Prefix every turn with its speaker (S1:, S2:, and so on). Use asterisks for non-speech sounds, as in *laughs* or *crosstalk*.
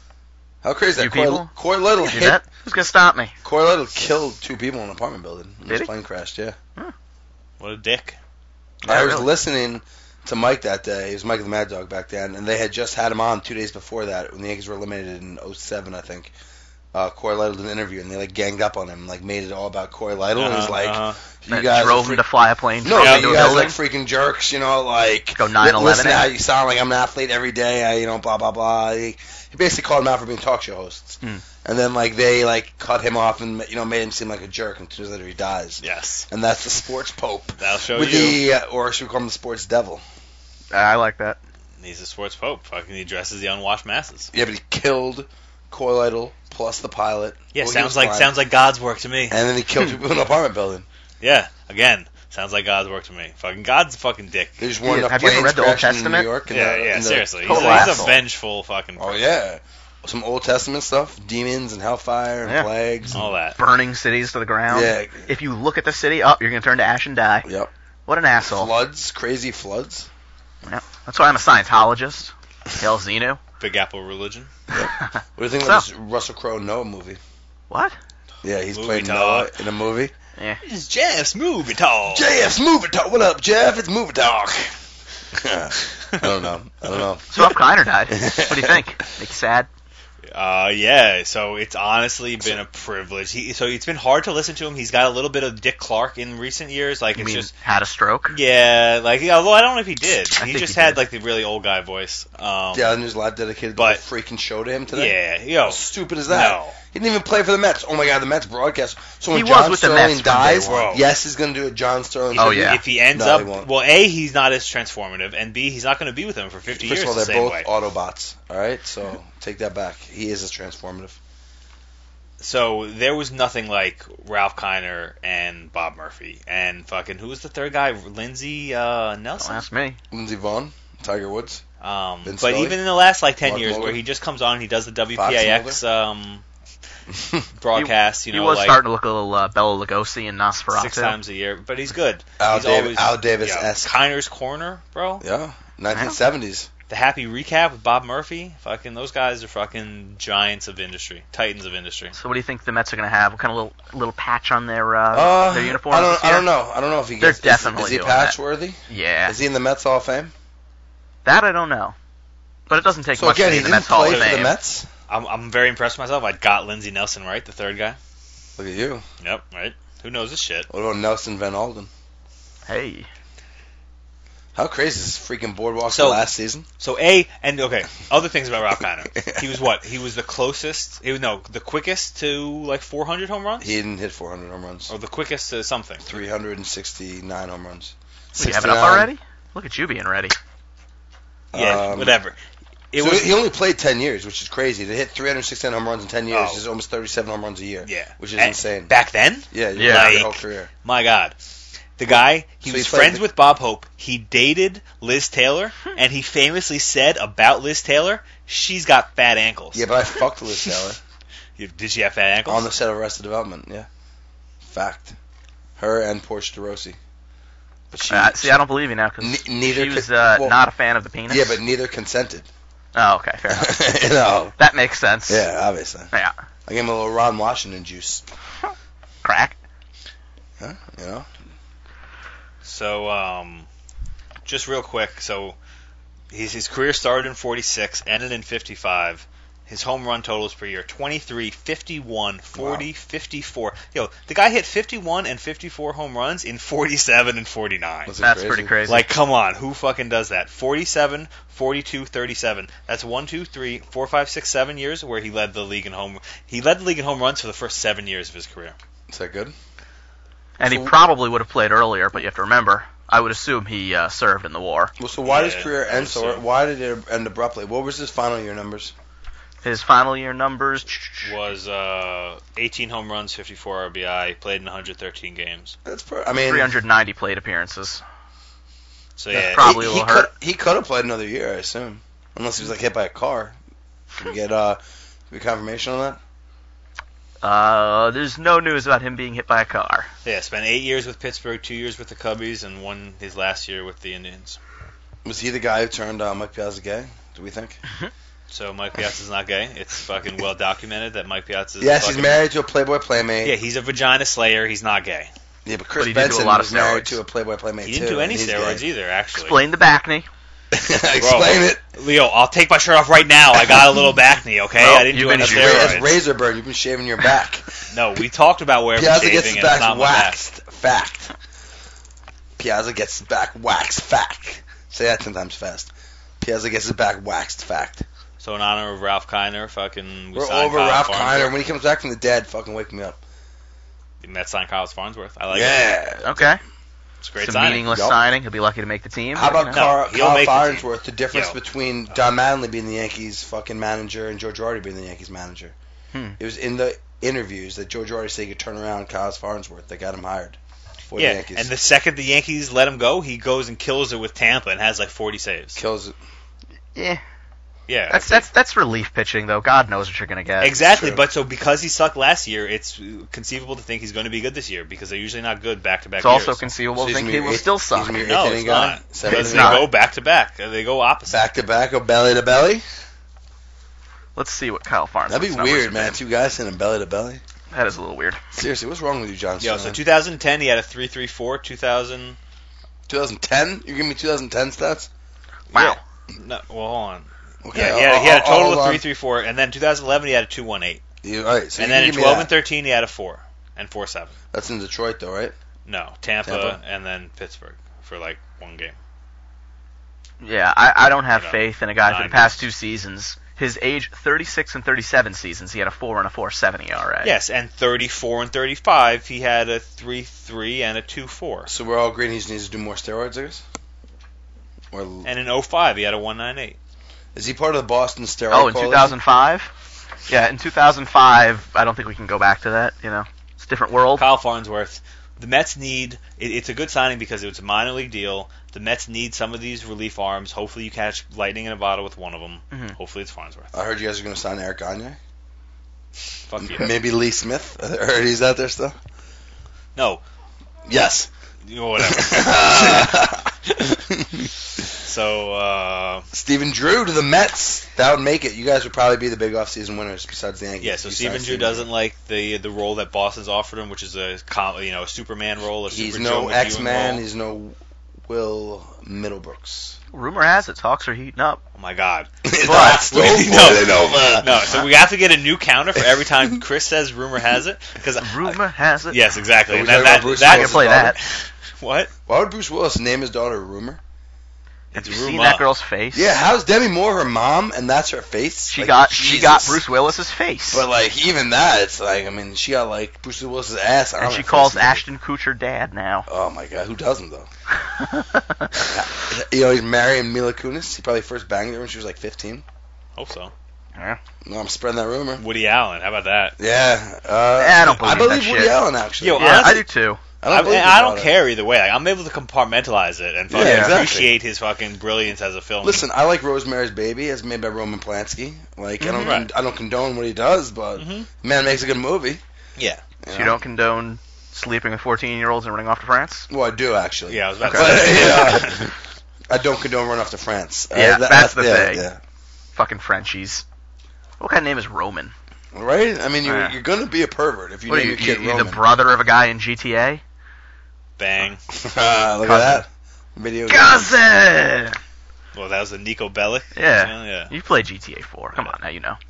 S1: How crazy
S2: You
S1: is that Corey,
S2: people?
S1: Corey Lytle
S2: You
S1: hit
S2: bet. Who's going to stop me?
S1: Corey Lytle killed two people in an apartment building. when
S2: Did
S1: His
S2: he?
S1: plane crashed. Yeah.
S3: What a dick.
S2: Yeah,
S1: I was
S2: really.
S1: listening to Mike that day. It was Mike the Mad Dog back then, and they had just had him on two days before that when the Yankees were eliminated in 07, I think. Uh, Corey Lytle did an interview, and they like ganged up on him, and, like made it all about Corey Lytle, and he's
S3: Uh-huh,
S1: like,
S3: uh-huh.
S1: "You
S2: Uh, That
S1: guys,
S2: drove
S1: are
S2: him to fly a plane.
S1: no,
S2: drove
S3: Yeah,
S2: him to
S1: you
S2: a
S1: guys are
S2: building.
S1: like freaking jerks, you know, like
S2: Go eh? 9/11.
S1: Listen, to how you sound like I'm an athlete every day, I, you know, blah blah blah. He, he basically called him out for being talk show hosts,
S2: Hmm.
S1: and then like they like cut him off and you know made him seem like a jerk, and two days later he dies,
S3: Yes.
S1: and that's the sports pope
S3: That'll show
S1: with
S3: you.
S1: the uh, or should we call him the sports devil?
S2: I like that.
S3: He's a sports pope. Fucking he addresses the unwashed masses.
S1: Yeah, but he killed Coil Idol plus the pilot.
S3: Yeah,
S1: Well, he was
S3: sounds like
S1: fine.
S3: sounds like God's work to me.
S1: And then he
S3: Hmm.
S1: killed people in an apartment building.
S3: Yeah. Again, sounds like God's work to me. Fucking God's a fucking dick.
S1: They just weren't
S2: Yeah,
S1: enough
S2: have you ever
S1: planes
S2: read the Old
S1: crashing in
S2: Testament?
S1: New York. And
S3: Yeah,
S1: the,
S3: yeah,
S1: and the-
S3: seriously. He's,
S2: total
S3: a, he's a
S2: asshole.
S3: vengeful fucking
S1: oh
S3: prick.
S1: yeah, some Old Testament stuff, demons and hellfire and
S2: Yeah.
S1: plagues.
S3: All that.
S2: Burning cities to the ground.
S1: Yeah.
S2: If you look at the city, up, you're going to turn to ash and die.
S1: Yep.
S2: What an asshole.
S1: Floods, crazy floods.
S2: That's why I'm a Scientologist. Hell, Zeno.
S3: Big Apple religion.
S1: What do you think about
S2: What's
S1: this Russell Crowe Noah movie?
S2: *laughs* What?
S1: Yeah, he's
S3: Movie
S1: playing
S3: talk. Oh.
S1: Noah in a movie.
S3: It's Jeff's movie talk.
S1: JF's movie talk. What up, Jeff? It's movie talk. *laughs* I don't know. I don't know.
S2: So Rob Kiner died.
S1: *laughs*
S2: What do you think? Make you sad?
S3: Uh, yeah. So it's honestly been a privilege. He, so it's been hard to listen to him. He's got a little bit of Dick Clark in recent years. Like
S2: You
S3: it's
S2: mean
S3: just
S2: had a stroke?
S3: yeah. Like although I don't know if he did.
S2: I
S3: He
S2: think
S3: just
S2: he
S3: had
S2: did.
S3: like the really old guy voice. Um,
S1: Yeah, and there's a lot dedicated to the
S3: But-
S1: freaking show to him today.
S3: yeah. Yo.
S1: How stupid is that?
S3: No.
S1: He didn't even play for the Mets. Oh my God, the Mets broadcast. So when
S2: He was
S1: John
S2: with the
S1: Sterling
S2: Mets from
S1: dies,
S2: day
S3: one.
S1: yes, he's going to do a John Sterling.
S2: Oh,
S1: tribute.
S2: yeah.
S3: If he ends
S1: No, he
S3: up
S1: won't.
S3: well, a he's not as transformative, and b he's not going to be with him for 50 years
S1: First of all,
S3: the
S1: they're
S3: same
S1: both
S3: way.
S1: Autobots. All right, so take that back. He is as transformative.
S3: so there was nothing like Ralph Kiner and Bob Murphy and fucking who was the third guy? Lindsey uh,
S2: Don't
S3: Nelson.
S2: ask me.
S1: Lindsey Vaughn, Tiger Woods.
S3: *laughs* Um, but
S1: Vince Scully?
S3: even in the last like ten
S1: Mark
S3: years,
S1: Mulder?
S3: where he just comes on, he does the WPAX um, broadcast. you know,
S2: he was
S3: like
S2: starting to look a little uh, Bella Lugosi and Nosferatu.
S3: six times a year, but he's good.
S1: Al,
S3: he's
S1: Dav-
S3: always
S1: Al Davis
S3: yeah,
S1: esque.
S3: Kiner's Corner, bro.
S1: Yeah, 1970s.
S3: The Happy Recap with Bob Murphy. Fucking those guys are fucking giants of industry, titans of industry.
S2: So what do you think the Mets are going to have? What kind of little little patch on their uh,
S1: Uh,
S2: their uniforms?
S1: I don't.
S2: this
S1: I
S2: year?
S1: don't know. I don't know if he
S2: They're
S1: gets. is-
S2: definitely
S1: Is, he
S2: doing
S1: patch
S2: that.
S1: worthy?
S2: Yeah,
S1: Is he in the Mets Hall of Fame?
S2: that I don't know. But it doesn't take
S1: So
S2: much
S1: again,
S2: to
S1: he
S2: be in the Mets
S1: didn't
S2: Hall
S1: play
S2: of
S1: for
S2: Fame.
S1: the Mets.
S3: I'm, I'm very impressed with myself. I got Lindsey Nelson right, the third guy.
S1: Look at you.
S3: Yep, right. Who knows this shit?
S1: What about Nelson Van Alden?
S2: Hey,
S1: How crazy is this freaking boardwalk
S3: So-
S1: so, last season?
S3: So a and okay, other things about Ralph
S1: *laughs*
S3: Kiner. He was what? He was the closest. He was no the quickest to like 400 home runs.
S1: He didn't hit 400 home runs.
S3: or the quickest to something.
S1: 369 home runs.
S2: what, you have it up
S1: 69.
S2: already? Look at you being ready.
S3: Yeah,
S1: Um,
S3: whatever. It
S1: so
S3: was
S1: he only played 10 years, which is crazy. To hit 369 home runs in 10 years
S3: Oh.
S1: is almost 37 home runs a year,
S3: yeah,
S1: which is
S3: And
S1: insane.
S3: Back then,
S1: yeah, you
S2: Yeah.
S1: yeah, your whole
S3: Like-
S1: career.
S3: my God, the guy he
S1: So
S3: was
S1: he played
S3: friends
S1: the-
S3: with Bob Hope. He dated Liz Taylor, and he famously said about Liz Taylor, "She's got fat ankles."
S1: Yeah, but I fucked Liz Taylor
S2: *laughs*
S3: You- Did she have fat ankles?
S1: on the set of Arrested Development. Yeah, fact. Her and Portia de Rossi. But she,
S2: Uh, see, I don't believe you now because
S1: Ne- neither
S2: she was
S1: could-
S2: uh,
S1: well-
S2: not a fan of the penis.
S1: yeah, but neither consented.
S2: oh, okay, fair
S1: *laughs*
S2: enough.
S1: you know.
S2: That makes sense.
S1: Yeah, obviously.
S2: Yeah.
S1: I gave him a little Ron Washington juice.
S2: Crack.
S1: Huh? You know.
S3: So, um, just real quick. So, his, his career started in 46, ended in 55. His home run totals per year 23, 51, 40, 54. Yo, the guy hit 51 and 54 home runs in 47 and 49.
S1: That's
S2: That's pretty crazy.
S3: Like, come on, who fucking does that? 47, 42, 37. That's one, two, three, four, five, six, seven years where he led the league in home. He led the league in home runs for the first seven years of his career.
S1: Is that good?
S2: and he probably would have played earlier, but you have to remember, I would assume he uh, served in the war.
S1: Well, so why
S3: Yeah,
S1: does career
S3: I
S1: end
S3: would
S1: so?
S3: say.
S1: Why did it end abruptly? What was his final year numbers?
S2: His final year numbers.
S3: was uh, 18 home runs, 54 RBI, played in 113 games.
S1: That's per- I mean,
S2: 390 plate appearances.
S3: So
S1: that's
S3: yeah,
S2: probably a
S1: he,
S2: little
S1: he
S2: hurt.
S1: Could, he could have played another year, I assume, unless he was like hit by a car. Can we get uh, can we get confirmation on that?
S2: Uh, there's no news about him being hit by a car.
S3: Yeah, spent eight years with Pittsburgh, two years with the Cubbies, and one his last year with the Indians.
S1: Was he the guy who turned uh, Mike Piazza gay? Do we think?
S3: So Mike Piazza's not gay. It's fucking well documented that Mike Piazza.
S1: yes, he's married to a Playboy playmate.
S3: Yeah, he's a vagina slayer. He's not gay.
S1: Yeah, but Chris
S2: But he did do a
S1: Benson
S2: lot of
S1: was married
S2: steroids.
S1: to a Playboy playmate
S3: He didn't
S1: too,
S3: do any
S1: and he's gay.
S3: steroids either, actually.
S2: Explain the back knee.
S1: *laughs* Explain it.
S3: Leo, I'll take my shirt off right now. I got a little back knee, okay?
S2: Well,
S3: I didn't
S2: you've
S3: do
S2: been
S3: any
S2: shaving.
S3: steroids.
S1: That's razor burn. You've been shaving your back.
S3: no, we talked about where
S1: Piazza
S3: shaving
S1: gets
S3: and
S1: his
S3: it's
S1: back
S3: not my back.
S1: waxed. Fact. Piazza gets his back waxed. Fact. Say that ten times fast. Piazza gets his back waxed. Fact.
S3: So in honor of Ralph Kiner, fucking we
S1: We're
S3: signed
S1: over
S3: Kyle
S1: Ralph
S3: Farnsworth.
S1: Kiner. When he comes back from the dead, fucking wake me up.
S3: The Mets signed Kyle Farnsworth. I like it.
S1: yeah.
S2: Okay.
S3: It's a great
S2: Some
S3: signing.
S2: meaningless
S1: Yup.
S2: signing. He'll be lucky to make the team.
S1: How
S2: but,
S1: about
S2: you know.
S1: Carl,
S3: he'll
S1: Carl
S3: make the
S1: Farnsworth? The, difference
S3: Yo.
S1: between Don Mattingly being the Yankees' fucking manager and George Girardi being the Yankees' manager.
S2: Hmm.
S1: It was in the interviews that George Girardi said he could turn around Kyle Farnsworth. They got him hired for the
S3: yeah,
S1: Yankees.
S3: and the second the Yankees let him go, he goes and kills it with Tampa and has like 40 saves.
S1: kills it.
S2: Yeah,
S3: yeah,
S2: that's that's that's relief pitching though. God knows what you're gonna get.
S3: exactly.
S1: true.
S3: But so because he sucked last year, it's conceivable to think he's going to be good this year because they're usually not good back to back.
S2: It's also
S3: years.
S2: conceivable
S1: So
S2: to
S1: he's
S2: think
S1: gonna
S2: he
S1: be
S2: will
S1: eighth-
S2: still
S1: he's
S2: suck.
S1: gonna be
S3: no,
S1: eighth
S3: it's
S1: inning guy,
S3: not.
S1: seventh
S3: Because they
S1: inning guy.
S3: go back to back. They go opposite.
S1: back to back or belly to belly.
S2: Let's see what Kyle Farnsworth.
S1: That'd be weird, man. Two guys in a belly to belly.
S2: That is a little weird.
S1: Seriously, what's wrong with you, John?
S3: Yo,
S1: Sterling?
S3: so 2010 he had a 334. 2000.
S1: 2010? You're giving me 2010 stats?
S2: Wow.
S3: No, well, hold on.
S1: Okay,
S3: Yeah,
S1: I'll-
S3: he had, he had a
S1: I'll- I'll
S3: total
S1: hold
S3: of
S1: on.
S3: three, three, four, and then 2011 he had a two, one, eight,
S1: You, all right, so
S3: and
S1: you can
S3: then in
S1: give me
S3: 12
S1: that.
S3: and 13 he had a four and four, seven.
S1: That's in Detroit, though, right?
S3: No, Tampa,
S1: Tampa.
S3: and then Pittsburgh for like one game.
S2: Yeah, I, I don't have
S3: Yeah.
S2: faith in a guy for
S3: Nine.
S2: the past two seasons. His age 36 and 37 seasons, he had a four and a four seven ERA.
S3: Yes, and 34 and 35 he had a three, three, and a two, four.
S1: So we're all agreeing he just needs to do more steroids, I guess? Or l-
S3: And in 05 he had a one, nine, eight.
S1: is he part of the Boston steroid
S2: Oh, in
S1: coalition?
S2: 2005. Yeah, in 2005, I don't think we can go back to that. You know, it's a different world.
S3: Kyle Farnsworth. The Mets need it, it's a good signing because it's a minor league deal. The Mets need some of these relief arms. Hopefully you catch lightning in a bottle with one of them.
S2: Mhm.
S3: Hopefully it's Farnsworth.
S1: I heard you guys are going to sign Eric Gagne. *laughs*
S3: Fuck you.
S1: Maybe Lee Smith. *laughs* I heard he's out there still.
S3: No,
S1: Yes.
S3: you know,
S1: *laughs*
S3: whatever. so uh,
S1: Stephen Drew to the Mets. That would make it. You guys would probably be the big offseason winners besides the Yankees.
S3: Yeah, so
S1: You
S3: Stephen
S1: signed
S3: Drew doesn't like the the role that Boston's offered him, which is a com- you know a Superman role. A
S1: He's
S3: Super
S1: no
S3: Joe McEwen
S1: X Man.
S3: role.
S1: He's no Will
S3: *laughs*
S1: Middlebrooks.
S2: Rumor has it Hawks are heating up.
S3: Oh my God!
S2: *laughs*
S1: That's
S3: We- *laughs*
S1: no boiling over.
S3: no. So we have to get a new counter for every
S1: *laughs*
S3: time Chris says "rumor has it" because
S2: Rumor has it.
S3: yes, exactly.
S1: Are
S3: And
S1: we talking
S3: that,
S1: about
S3: that,
S2: I
S1: Bruce
S2: can
S3: that's
S1: Willis'
S2: play
S1: daughter?
S2: that.
S3: what
S1: Why would Bruce Willis name his daughter Rumor?
S2: Have
S3: It's
S2: you seen
S3: rumor.
S2: that girl's face?
S1: Yeah, how's Demi Moore her mom and that's her face?
S2: She
S1: Like,
S2: got she got
S1: Jesus.
S2: Bruce Willis's face.
S1: But like even that, it's like I mean, she got like Bruce Willis's ass. on
S2: and
S1: her
S2: she
S1: face.
S2: calls Ashton Kutcher dad now. *laughs*
S1: Oh my god, who doesn't though? You know, he's marrying Mila Kunis. He probably first banged her when she was like 15.
S3: Hope so.
S1: No, I'm spreading that rumor.
S3: Woody Allen. How about that?
S1: Yeah, uh,
S2: I don't believe
S1: I believe
S2: that
S1: Woody
S2: shit.
S1: Allen actually.
S3: Yo,
S2: yeah, I
S3: honestly-
S2: do too.
S1: I
S3: I,
S1: don't, believe
S3: mean,
S1: his
S3: I don't
S1: daughter.
S3: care either way. Like, I'm able to compartmentalize it and fucking
S1: Yeah, exactly.
S3: appreciate his fucking brilliance as a film.
S1: Listen, I like Rosemary's Baby as made by Roman Polanski. Like I don't,
S3: Mhm. Right.
S1: I don't condone what he does, but
S3: Mhm.
S1: man makes a good movie.
S3: Yeah.
S2: So you don't condone sleeping with 14 year olds and running off to France?
S1: Well, I do actually.
S3: Yeah, I was about
S1: But,
S3: to say.
S2: *laughs*
S1: *laughs* yeah, I don't condone run off to France. Uh,
S2: Yeah,
S1: that-
S2: that's the
S1: yeah,
S2: thing.
S1: yeah.
S2: Fucking Frenchies. What kind of name is Roman?
S1: Right? I mean, you're,
S2: Yeah.
S1: you're gonna be a pervert if you
S2: What are
S1: name
S2: you,
S1: your kid
S2: you- you the
S1: Roman.
S2: brother of a guy in GTA?
S3: Bang.
S1: *laughs* Ah, look at that video. game.
S2: Cousin!
S3: Well, that was the Nico Bellic.
S2: Yeah.
S3: Yeah. yeah.
S2: You played GTA 4. Come on, now you know.